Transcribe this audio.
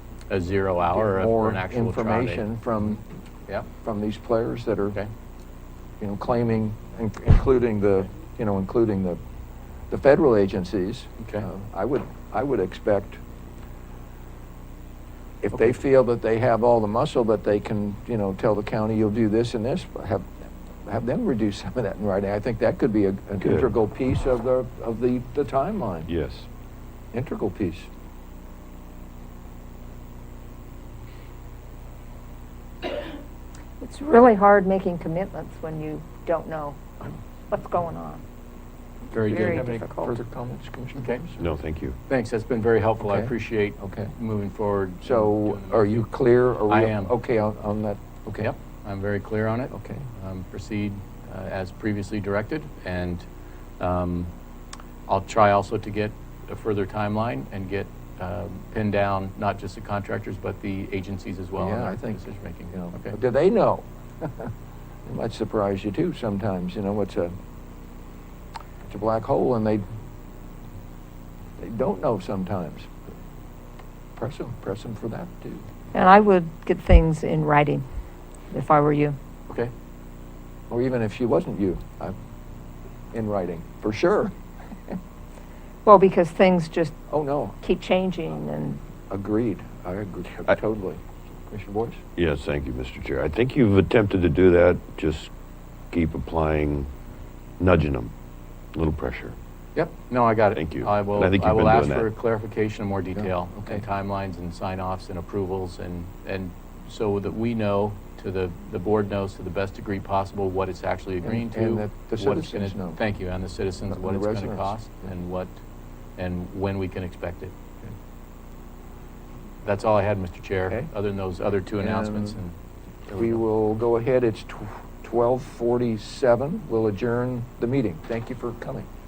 a zero hour get if we're more an actual trial date. information from, Yeah, from these players that are, okay, you know, claiming, in- including the, you know, including the, the federal agencies. Okay. Uh, I would, I would expect if they feel that they have all the muscle that they can, you know, tell the county, you'll do this and this, have, have them reduce some of that in writing. I think that could be a- an Good. integral piece of the, of the, the timeline. Yes. Integral piece. It's really hard making commitments when you don't know what's going on. very Very good. Have any difficult. further comments, Commissioner Okay. Thomas? No, thank you. Thanks, that's been very helpful. I Okay. appreciate Okay. moving forward. and So doing the- are you clear? Are we- I am. Okay, on, on that, okay. Yep, I'm very clear on it. Okay. Um, Proceed uh, as previously directed, and um, I'll try also to get a further timeline and get um, pinned down, not just the contractors, but the agencies as well in Yeah, our I think, decision-making. you know, Okay. do they know? It might surprise you too sometimes, you know, it's a, it's a black hole and they, they don't know sometimes. Press them, press them for that too. And I would get things in writing if I were you. Okay. Or even if she wasn't you, I, in writing, for sure. Well, because things just Oh, no, keep changing and agreed. I agree I- totally. Commissioner Boyce? Yes, thank you, Mr. Chair. I think you've attempted to do that. Just keep applying, nudging them, a little pressure. Yep, no, I got it. Thank you. I will, And I think I you've will been ask doing for that. clarification and more detail okay. and timelines and sign-offs and approvals and, and so that we know, to the, the board knows to the best degree possible what it's actually agreeing to. and that the what it's citizens gonna- know. Thank you, and the citizens, And what the it's gonna residents. cost Yeah. and what, and when we can expect it. That's all I had, Mr. Chair, Okay. other than those other two announcements And and. there we We go. will go ahead, it's twelve forty-seven, we'll adjourn the meeting. Thank you for coming.